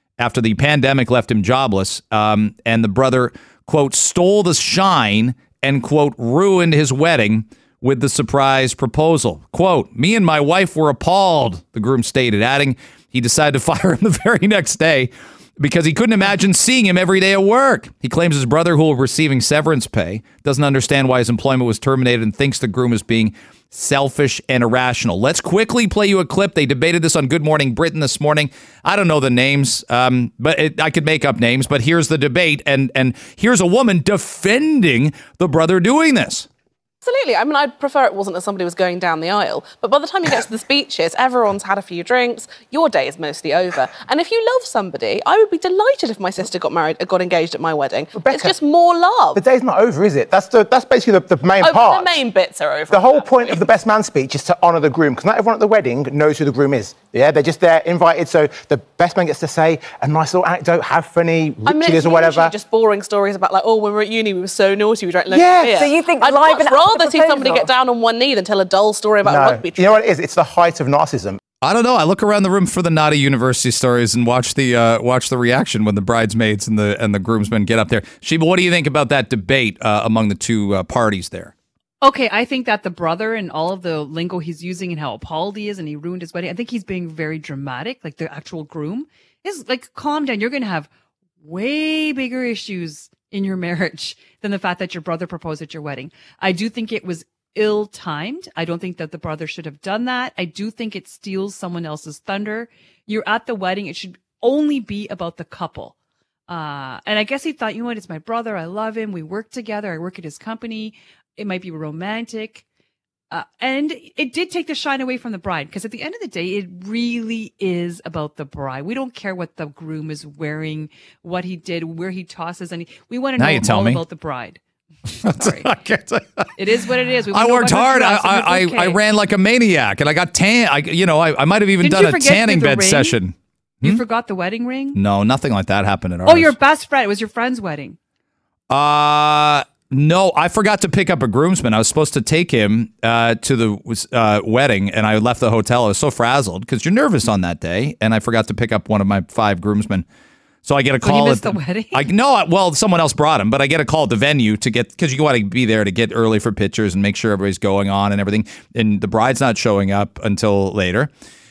after the pandemic left him jobless. Um, and the brother, quote, stole the shine and, quote, ruined his wedding with the surprise proposal. Quote, Me and my wife were appalled, the groom stated, adding he decided to fire him the very next day because he couldn't imagine seeing him every day at work. He claims his brother, who was receiving severance pay, doesn't understand why his employment was terminated and thinks the groom is being selfish and irrational. Let's quickly play you a clip. They debated this on Good Morning Britain this morning. I don't know the names, um, but it, I could make up names. But here's the debate, and and here's a woman defending the brother doing this. Absolutely. I mean, I'd prefer it wasn't as somebody was going down the aisle. But by the time you get to the speeches, everyone's had a few drinks. Your day is mostly over. And if you love somebody, I would be delighted if my sister got married, got engaged at my wedding. Rebecca, it's just more love. The day's not over, is it? That's the that's basically the, the main oh, part. The main bits are over. The whole point of the best man speech is to honour the groom, because not everyone at the wedding knows who the groom is. Yeah, they're just there invited, so the best man gets to say a nice little anecdote, have funny rituals I mean, or whatever. Just boring stories about like, oh, when we were at uni, we were so naughty, we drank loads yeah. of beer. So you think I'd live much rather see somebody get down on one knee than tell a dull story about no. rugby. You know what it is? It's the height of narcissism. I don't know. I look around the room for the naughty university stories and watch the uh, watch the reaction when the bridesmaids and the and the groomsmen get up there. Sheba, what do you think about that debate uh, among the two uh, parties there? Okay, I think that the brother and all of the lingo he's using and how appalled he is and he ruined his wedding. I think he's being very dramatic. Like the actual groom is like, calm down. You're going to have way bigger issues in your marriage than the fact that your brother proposed at your wedding. I do think it was ill timed. I don't think that the brother should have done that. I do think it steals someone else's thunder. You're at the wedding. It should only be about the couple. Uh, and I guess he thought, you know what? It's my brother. I love him. We work together. I work at his company. It might be romantic. Uh, and it did take the shine away from the bride because at the end of the day, it really is about the bride. We don't care what the groom is wearing, what he did, where he tosses, and we want to know you tell all me. about the bride. Sorry. it is what it is. We I worked hard. I, I, I, I ran like a maniac, and I got tan. I, you know, I, I might have even Didn't done a tanning bed ring? session. You forgot the wedding ring? No, nothing like that happened at ours. Oh, your best friend. It was your friend's wedding. Uh no, I forgot to pick up a groomsman. I was supposed to take him uh, to the uh, wedding, and I left the hotel. I was so frazzled because you're nervous on that day, and I forgot to pick up one of my five groomsmen. So I get a So you call. missed at the wedding? I no, well, someone else brought him, but I get a call at the venue to get because you want to be there to get early for pictures and make sure everybody's going on and everything. And the bride's not showing up until later,